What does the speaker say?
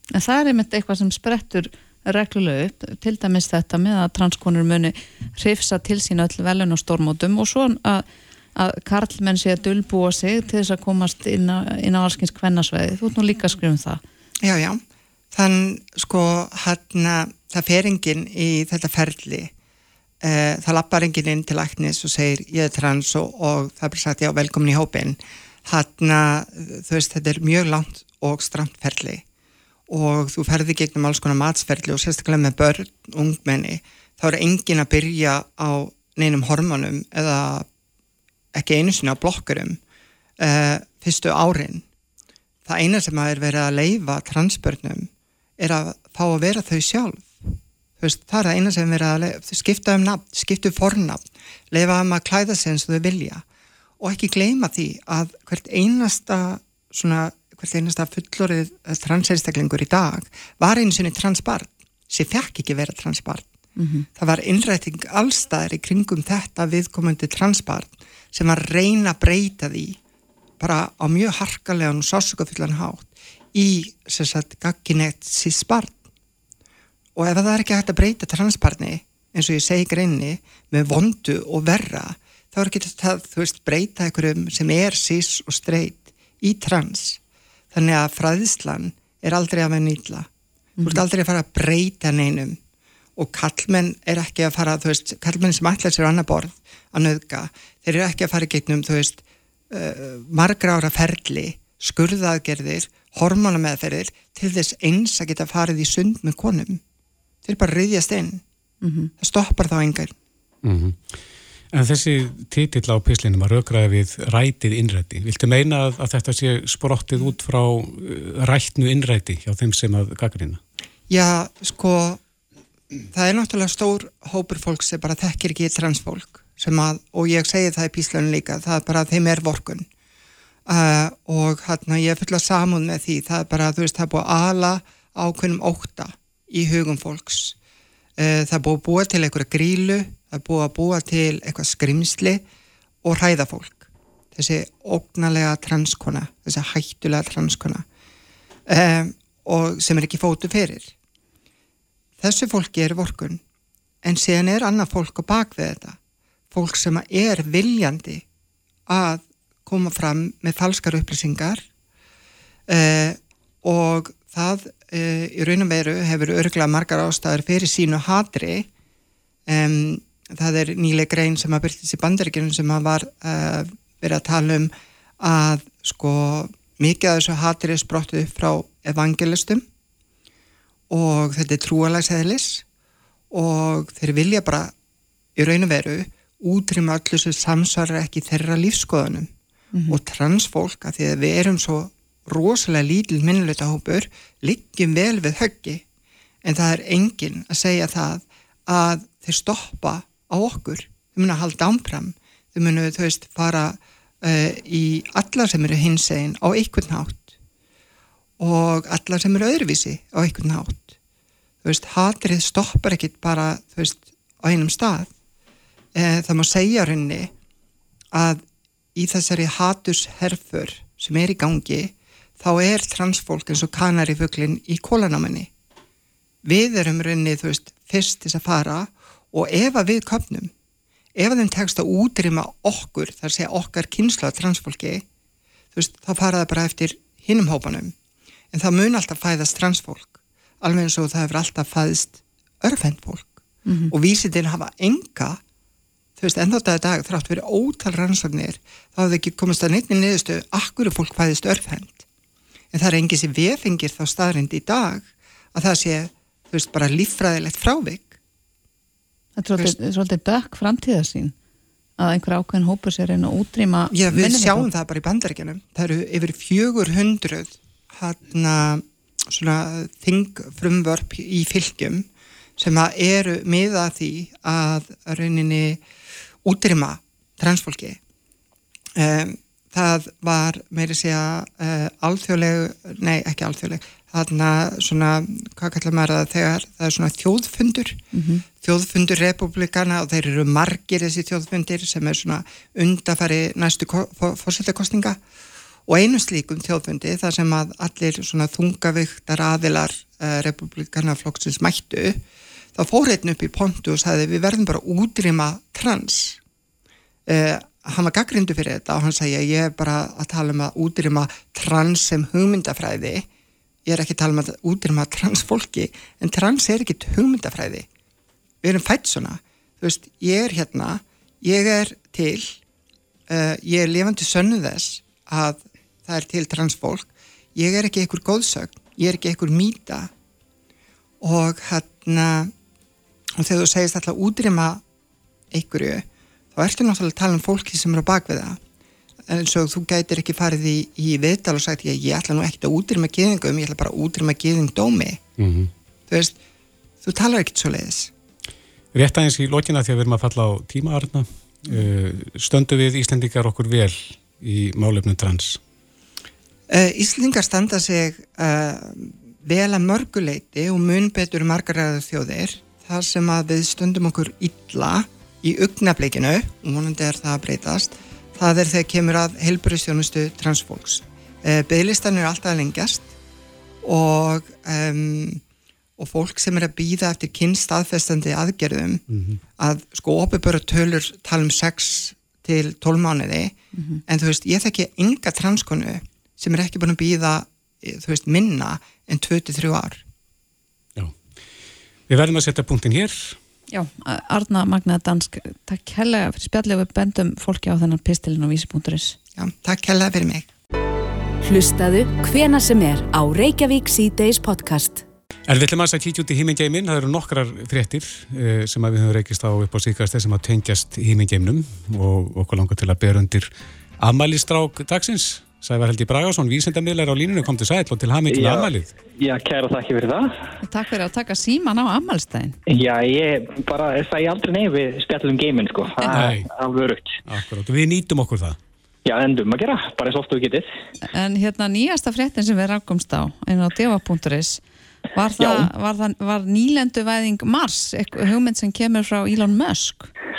En það er einmitt eitthvað sem sprettur reglulega upp, til dæmis þetta með að transkonur muni hrifsa til sín öll velun og stormótum og svo að að karlmenn sé að dölbúa sig til þess að komast inn á, á allskins kvennasveiði. Þú ert nú líka að skrifa um það. Já, já. Þann sko hérna það fer enginn í þetta ferli eh, það lappar enginn inn til æknis og segir ég er trans og, og það bara sagt já velkomin í hópin hérna þú veist þetta er mjög langt og stramt ferli og þú ferði gegnum alls konar matsferli og sérstaklega með börn, ungmenni þá er enginn að byrja á neinum hormonum eða ekki einu sinni á blokkurum uh, fyrstu árin. Það eina sem að er verið að leifa transbörnum er að fá að vera þau sjálf. Veist, það er það eina sem er verið að leifa, skipta um nafn, skipta um fornafn leifa um að klæða sig eins og þau vilja og ekki gleyma því að hvert einasta svona, hvert einasta fullorið transeinstaklingur í dag var einu sinni transbarn sem fekk ekki vera transbarn. Mm -hmm. það var innræting allstæðir í kringum þetta viðkomandi transbarn sem að reyna að breyta því bara á mjög harkalega og sásökafullan hátt í gagginett síðs barn og ef það er ekki hægt að breyta transbarni eins og ég segi greinni með vondu og verra þá er ekki þetta að þú veist breyta einhverjum sem er síðs og streyt í trans þannig að fræðislan er aldrei að vera nýtla mm -hmm. þú ert mhm. aldrei að fara að breyta neinum og kallmenn er ekki að fara þú veist, kallmenn sem ætla sér annar borð að nöðga, þeir eru ekki að fara í gegnum þú veist, uh, margra ára ferli skurðaðgerðir, hormonameðferðir til þess eins að geta farið í sund með konum. Þeir bara riðjast inn. Mm -hmm. Það stoppar þá engar. Mm -hmm. En þessi titill á pislinum að raugraði við rætið innræti, viltu meina að, að þetta sé sprottið út frá uh, rætnu innræti hjá þeim sem að gaggrina? Já, sko, það er náttúrulega stór hópur fólk sem bara þekkir ekki transfólk að, og ég segi það í píslunum líka, það er bara þeim er vorkun uh, og hérna ég er fulla saman með því það er bara, þú veist, það er búið að ala ákveðnum óta í hugum fólks. Uh, það er búið að búa til einhverja grílu, það er búið að búa til eitthvað skrimsli og hræða fólk. Þessi ógnalega transkona, þessi hættulega transkona um, og sem er ekki fótu fyrir. Þessu fólki er vorkun en síðan er annað fólk á bakvið þetta fólk sem er viljandi að koma fram með falskar upplýsingar uh, og það uh, í raun og veru hefur örgla margar ástæður fyrir sínu hatri. Um, það er nýleg grein sem að byrjast í bandaríkjunum sem að var uh, verið að tala um að sko mikið af þessu hatri er sprottuð frá evangelistum og þetta er trúalagsheðlis og þeir vilja bara í raun og veru útrýma allir sem samsvarar ekki þeirra lífskoðunum mm -hmm. og transfólk að því að við erum svo rosalega lítil minnuleita hópur liggjum vel við höggi. En það er enginn að segja það að þeir stoppa á okkur, þau munu að halda ámfram þau munu, þú veist, fara uh, í alla sem eru hinsegin á einhvern nátt og alla sem eru öðruvísi á einhvern nátt þú veist, hatrið stoppar ekkit bara, þú veist, á einum stað uh, það má segja henni að í þessari hatusherfur sem er í gangi þá er transfólk eins og kanarifuglin í kólanáminni við erum rauninni þú veist fyrst til að fara og ef að við köpnum ef að þeim tekst að útrýma okkur þar sé okkar kynsla transfólki þú veist þá fara það bara eftir hinnum hópanum. En það mun alltaf fæðast transfólk alveg eins og það hefur alltaf fæðist örfend fólk. Mm -hmm. og vísitinn hafa enga þú veist, ennþátt að dag þrátt verið ótal rannsóknir þá hafði ekki komast að neittni niðurstu akkur fólk fæðist örfhend en það er engið sem vefingir þá staðrind í dag að það sé þú veist, bara líffræðilegt frávik. Þetta er svolítið dökk framtíða sín að einhver ákveðin hópur sér einn og útrýma Já, við sjáum það bara í bandaríkjanum það eru yfir fjögur hundruð hann að svona þingfrumvörp í fylgjum sem að eru miða því að rauninni útrýma transfólki um, það var meiri segja uh, alþjóðleg, nei ekki alþjóðleg þarna svona, hvað kallar maður það þegar það er svona þjóðfundur mm -hmm. þjóðfundur republikana og þeir eru margir þessi þjóðfundir sem er svona undafæri næstu fórsettakostninga og einu slíkum þjóðfundi þar sem að allir svona þungavíktar aðilar uh, republikana flokksins mættu þá fór einn upp í pontu og sagði við verðum bara útrýma trans. Uh, hann var gaggrindu fyrir þetta og hann sagði ég er bara að tala um að útrýma trans sem hugmyndafræði. Ég er ekki að tala um að útrýma trans fólki en trans er ekki hugmyndafræði. Við erum fætt svona. Þú veist, ég er hérna ég er til uh, ég er lifandi sönnu þess að það er til trans fólk. Ég er ekki einhver góðsögn ég er ekki einhver mýta. Og hérna og þegar þú segist alltaf útrýma einhverju, þá ertu náttúrulega að tala um fólki sem eru á bakviða en svo þú gætir ekki farið í, í viðtal og sagt ég, ég ætla nú ekkert að útrýma geðingum, ég ætla bara að útrýma geðingdómi mm -hmm. þú veist þú talar ekkert svo leiðis Rétt aðeins í lókina því að við erum að falla á tímaarna uh, stöndu við Íslendingar okkur vel í málefnum trans? Uh, Íslendingar standa sig uh, vel að mörguleiti og mun betur margaræðu þjóðir þar sem að við stundum okkur illa í augnableikinu og vonandi er það að breytast það er þegar kemur að heilbúristjónustu transfólks. Eh, Beðlistan er alltaf lengjast og, um, og fólk sem er að býða eftir kynstaðfestandi aðgerðum mm -hmm. að sko opiböru tölur tala um 6 til 12 mánuði mm -hmm. en þú veist ég þekki enga transkonu sem er ekki búin að býða þú veist minna en 23 ár Við verðum að setja punktin hér. Já, Arna Magna Dansk, takk helga fyrir spjallið og við bendum fólki á þennan pistilin á vísi.is. Já, takk helga fyrir mig. Hlustaðu hvena sem er á Reykjavík C-Days podcast. En við ætlum að kíkja út í hímingeimin, það eru nokkrar fréttir uh, sem við höfum reykist á upp á síkast þessum að tengjast hímingeimnum og okkur langar til að bera undir amalistrák dagsins. Sævar Helgi Bragarsson, vísendamiðlar á línunum, kom til sæl og til hafmyggjum amalið. Já, kæra þakki fyrir það. Takk fyrir að taka síman á amalstæðin. Já, ég bara, það ég aldrei nefn við spjallum geimin, sko. Það er alveg örugt. Akkurát, við nýtum okkur það. Já, endum að gera, bara eins ofta við getið. En hérna nýjasta fréttin sem við rakkumst á, einn á deva.is, var, var, var nýlendu væðing Mars, hugmynd sem kemur frá Elon Musk? Já,